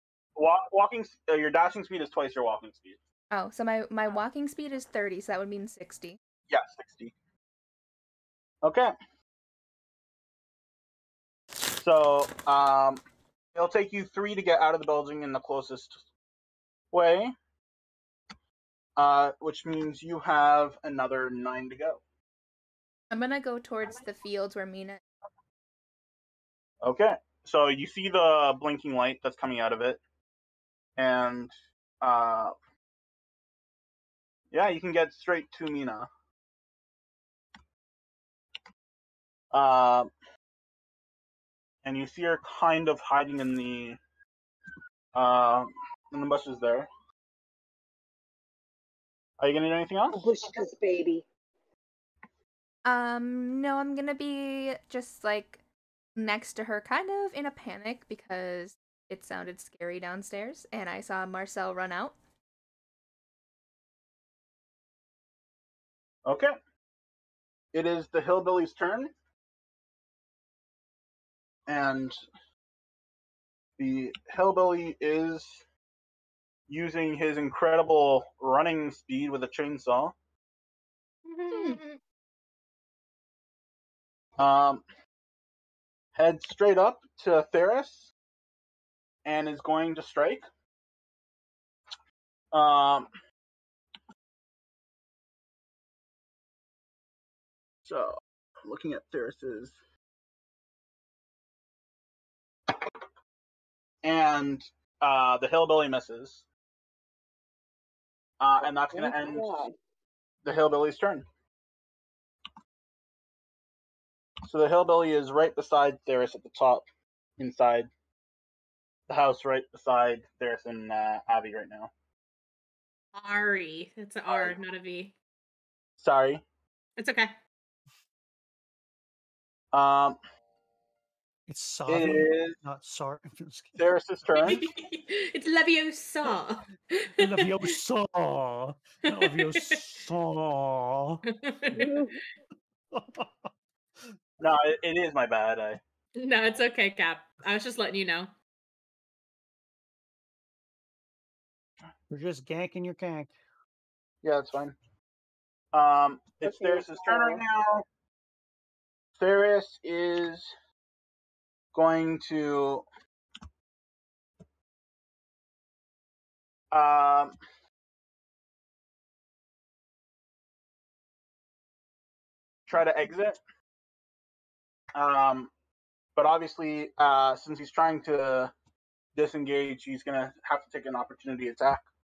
Walk, walking, uh, your dashing speed is twice your walking speed. Oh, so my my walking speed is 30, so that would mean 60. Yeah, 60. Okay. So, um, it'll take you three to get out of the building in the closest way, uh, which means you have another nine to go. I'm gonna go towards the fields where Mina. Okay. So you see the blinking light that's coming out of it, and uh, yeah, you can get straight to Mina. Uh, and you see her kind of hiding in the uh, in the bushes there. Are you gonna do anything else? Bushkas, baby. Um, no, I'm gonna be just like next to her, kind of in a panic because it sounded scary downstairs, and I saw Marcel run out. Okay. It is the hillbilly's turn. And the hillbilly is using his incredible running speed with a chainsaw. Um, heads straight up to Theris and is going to strike. Um, so, looking at Theris's. And uh, the hillbilly misses. Uh, and that's going to end the hillbilly's turn. So the hillbilly is right beside Theris at the top, inside the house, right beside Theris and uh, Avi right now. Ari. It's an R, not a V. Sorry. It's okay. Um, It's it Savi, is not Sar. I'm just kidding. Theris's turn. it's Leviosa. Leviosa. Leviosa. No, it, it is my bad. I no, it's okay, Cap. I was just letting you know. We're just ganking your gank. yeah, that's fine. Um, it's Okay, Theris's turn right now. Theris is going to um try to exit. Um, but obviously, uh, since he's trying to disengage, he's gonna have to take an opportunity attack